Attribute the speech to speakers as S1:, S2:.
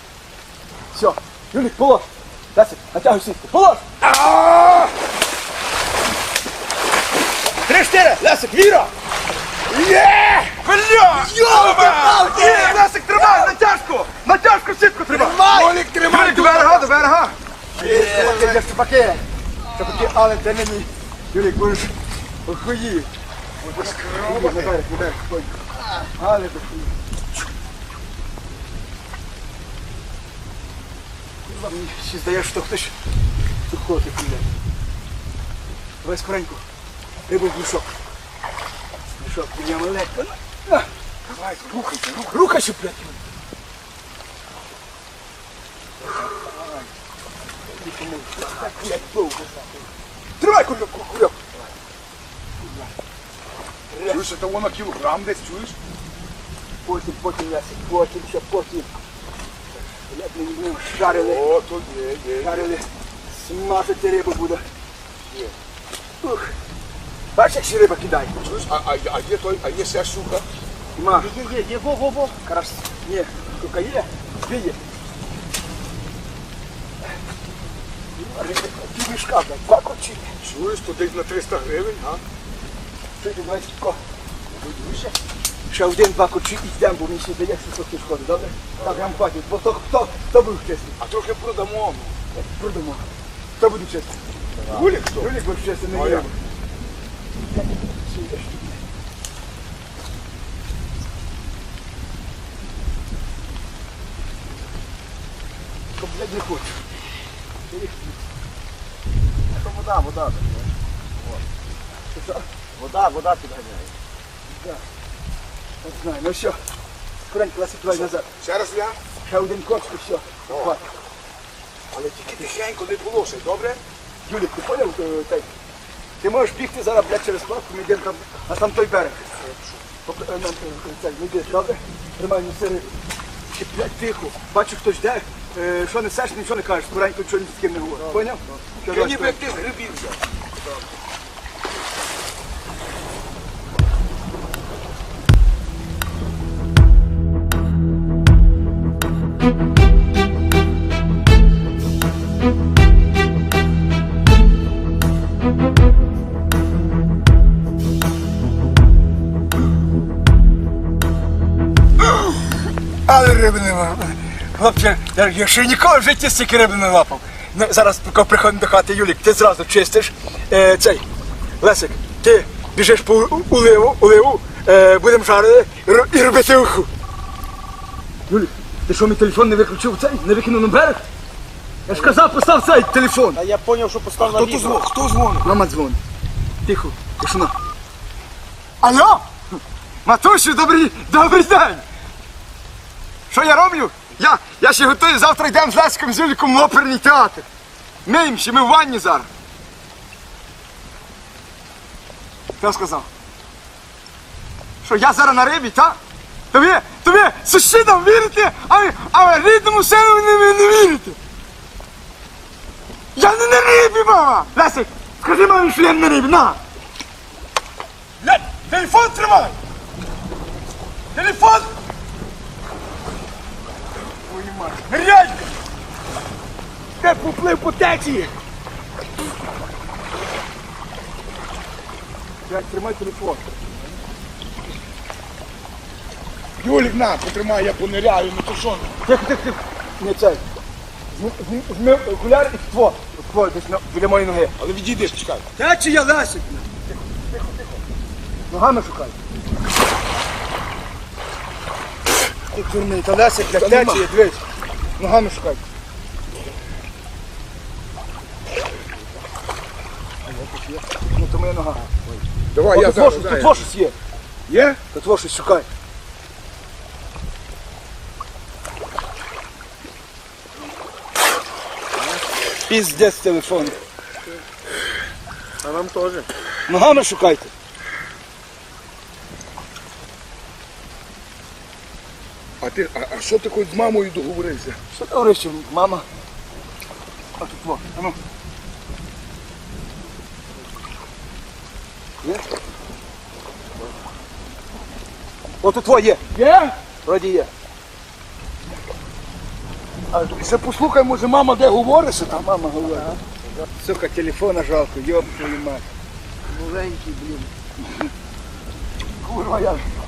S1: Все. Юлік, полож. Лесик, натягуй сітку. Полож.
S2: А!
S1: Три-чотири. Лесик, віра.
S2: Є! Бля!
S1: Йолки-палки! Є, Лесик, тримай, натяжку. Натяжку сітку тримай.
S2: Молік, тримай!
S1: Юлік, берега, до берега. Для чупаки. Чупаки, але ти мені. Юлік, будеш охуїв. На берег, на берег, стой. Але ти. Курва, Мені ще здається, що хтось тут ходить, блядь. Давай скоренько. рыбу в мешок. Мешок меня мылять. На.
S2: Давай, рухайся, рухайся.
S1: Рухайся, блядь. Тривай кульок, кульок.
S2: Чуєш, це воно кілограм десь, чуєш?
S1: Потім, потім, Ясик, потім, ще потім. Блядь, ми не шарили.
S2: О, то є, є.
S1: Шарили. Смазати рибу буде. Бачиш, як риба кидає.
S2: А, а, а є той, а є ще щука?
S1: Ма,
S3: Є, є, є, во, во, во.
S1: карась. Ні, штука є, дві є. Ті мішка, блядь, два корчі.
S2: Чуєш, то десь на 300 гривень, а?
S1: Ти думаєш, тако. Ще один-два корчі і йдемо, бо мені ще що ти шкоди, добре? Так, я вам хватить, бо то хто, хто був чесний?
S2: А трохи продамо.
S1: Продамо. Хто буде чесний?
S2: Гулік хто?
S1: Юлік був чесний, не
S2: я?
S1: Я. Що, блядь,
S3: вода, вода. Вода, вода підганяє.
S1: Знаю, ну все. Скоренько, Ласик, давай назад.
S2: Ще раз я?
S1: Ще один коч і все.
S2: Але тільки тихенько не полошай, добре?
S1: Юлік, ти поняв, е, той? Ти можеш бігти зараз, блядь, через платку, ми йдемо там, на там той берег. Ми йдемо, на, е, Цей, не йди, добре? Тримай сири. Блядь, тихо. Бачу, хтось йде. Е, Що несеш, нічого не кажеш, скоренько нічого ні з ким не говориш. Поняв?
S2: Я ніби як ти з грибів
S1: риби не лапав. Хлопче, я, ще ніколи в житті стільки риби не лапав. Ну, зараз, поки приходимо до хати, Юлік, ти зразу чистиш. Е, цей, Лесик, ти біжиш по уливу, уливу, е, будемо жарити і, робити уху. Юлік, ти що, мій телефон не виключив цей? Не викинув на берег? Я ж казав, постав цей телефон.
S3: А я зрозумів, що постав на
S2: Хто
S3: відео.
S2: дзвонить? Хто дзвонить?
S1: Мама дзвонить. Тихо, тишина. Алло? Матусю, добрий, добрий день. Що я роблю? Я, я ще готую, завтра йдемо з Леськом з Юліком в оперний театр. Миємося, ми в ванні зараз. Хто сказав? Що я зараз на рибі, так? То ви, то ви сусідам вірите, а а рідному сину не, не, не вірите. Я не на рибі, мама! Лесик, скажи мамі, що я на рибі, на!
S2: Телефон тримай! Телефон! Мать! Ныряй! Де поплив по течії?
S1: Як тримай телефон.
S2: Юлік, на, потримай, я пониряю, ну то що?
S1: Тихо, тихо, тихо. Не цей. Зм- зм- Зми окуляр і тво. Тво, десь на- біля моєї ноги.
S2: Але відійди, чекай.
S1: Та чи я Лесик? Ногами шукай. Ти дурний, та Лесик для
S2: Та
S1: дивись. Ногами шукай. Ну, то моя нога.
S2: Давай, я зараз.
S1: Тут во щось є.
S2: Є?
S1: Тут во щось шукай. Піздець телефон.
S3: А нам теж.
S1: Ногами шукайте.
S2: А ти, а, а що ти хоч з мамою договорився?
S1: Що ти говориш, що мама? А тут во, а ну. Є? О, тут во є.
S2: Є?
S1: Вроді є.
S2: А ще послухай, може мама де говорить, що там?
S1: мама говорить. Сука, телефона жалко, йоп твою мать.
S3: Новенький, блін.
S1: Курва, я.